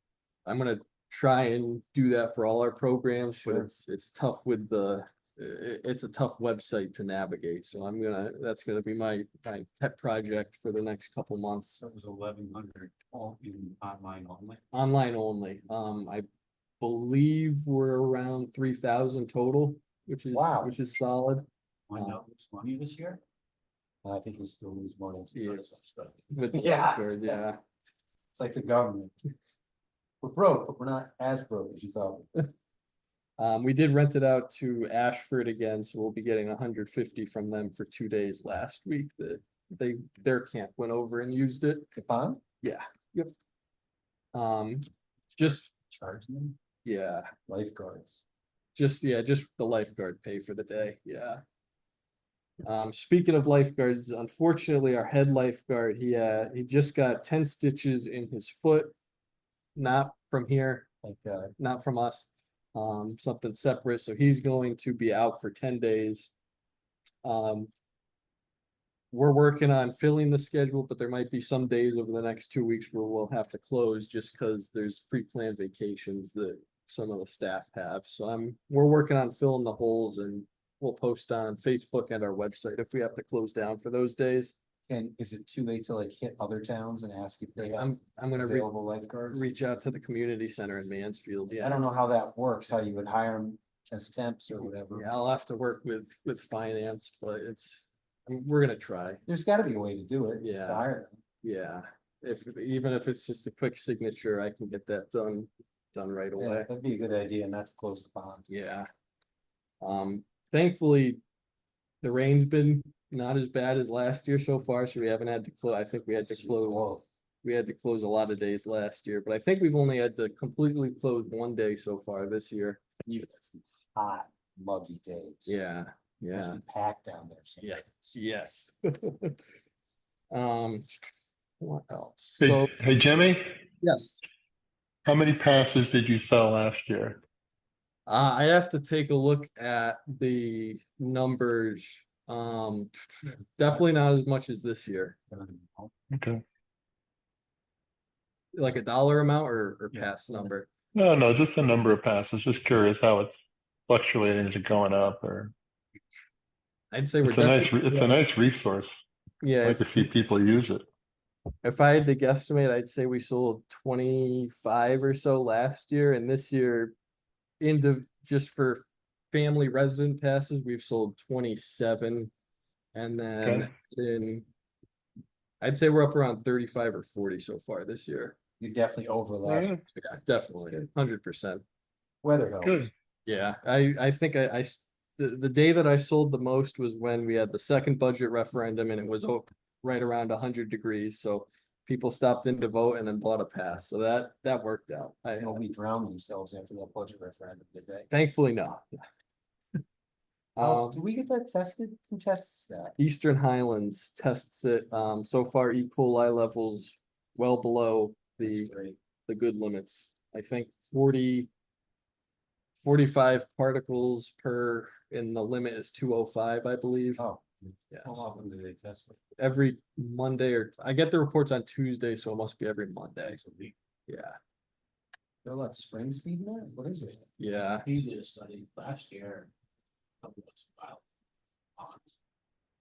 I'm gonna try and do that for all our programs, but Sure. it's, it's tough with the, i- i- it's a tough website to navigate, so I'm gonna, that's gonna be my, my pet project for the next couple months. So it was eleven hundred all in online only. Online only, um, I believe we're around three thousand total, which is, Wow. which is solid. Why not lose money this year? Oh. I think you still lose money. Yeah. It's with the Yeah. lifeguard, yeah. like the government. We're broke, but we're not as broke as you thought. Um, we did rent it out to Ashford again, so we'll be getting hundred fifty from them for two days last week that they, their camp went over and used it. The bond Yeah, yep. Um, just, charging them yeah, lifeguards. just, yeah, just the lifeguard pay for the day, yeah. Um, speaking of lifeguards, unfortunately, our head lifeguard, he, uh, he just got ten stitches in his foot. Not from here, Like, uh, not from us, um, something separate, so he's going to be out for ten days. Um. We're working on filling the schedule, but there might be some days over the next two weeks where we'll have to close just because there's pre-planned vacations that some of the staff have, so I'm, we're working on filling the holes and we'll post on Facebook and our website if we have to close down for those days. and is it too late to like hit other towns and ask if they have I'm, I'm gonna re- available lifeguards? reach out to the community center in Mansfield, yeah. I don't know how that works, how you would hire them as temps or whatever. Yeah, I'll have to work with, with finance, but it's, I mean, we're gonna try, There's gotta be a way to do it. to Yeah. Hire them. yeah. If, even if it's just a quick signature, I can get that done, done right Yeah, away, that'd be a good idea not to close the bond. yeah. Um, thankfully, the rain's been not as bad as last year so far, so we haven't had to close, I think we had to Jeez, close, whoa. we had to close a lot of days last year, but I think we've only had to completely close one day so far this year. You've had some hot muggy days. Yeah, Must yeah. be Packed down there. some Yeah. days. Yes. Um, what else? So, Hey, hey, Jimmy, yes, how many passes did you sell last year? uh, I'd have to take a look at the numbers. Um, definitely not as much as this year, I don't know. Okay. like a dollar amount or, or Yeah. pass number. No, no, just the number of passes. Just curious how it's fluctuating. Is it going up or? I'd say we're It's a nice, definitely, re- it's a nice resource. yeah, Like to if- see people use it. if I had to guesstimate, I'd say we sold twenty-five or so last year and this year. Into, just for family resident passes, we've sold twenty-seven. And then Okay. in. I'd say we're up around thirty-five or forty so far this year. You're definitely over last, Yeah, Yeah, definitely, good. hundred percent. weather helps. Good. Yeah, I, I think I, I s- the, the day that I sold the most was when we had the second budget referendum and it was o- right around hundred degrees, so people stopped in to vote and then bought a pass, so that, that worked out. I, Nobody drowned themselves after that budget referendum, did they? thankfully, no. Oh, do Um, we get that tested? Who tests that? Eastern Highlands tests it, um, so far E. coli levels well below That's the great. the good limits. I think 40 45 particles per, and the limit is two oh five, I believe. Oh, Yeah, How so often do they test it? every Monday or, I get the reports on Tuesday, so it must be every Monday. Once a week. Yeah, there are a lot of springs feeding that? What is it? yeah, He did a study last year. couple of wild ponds.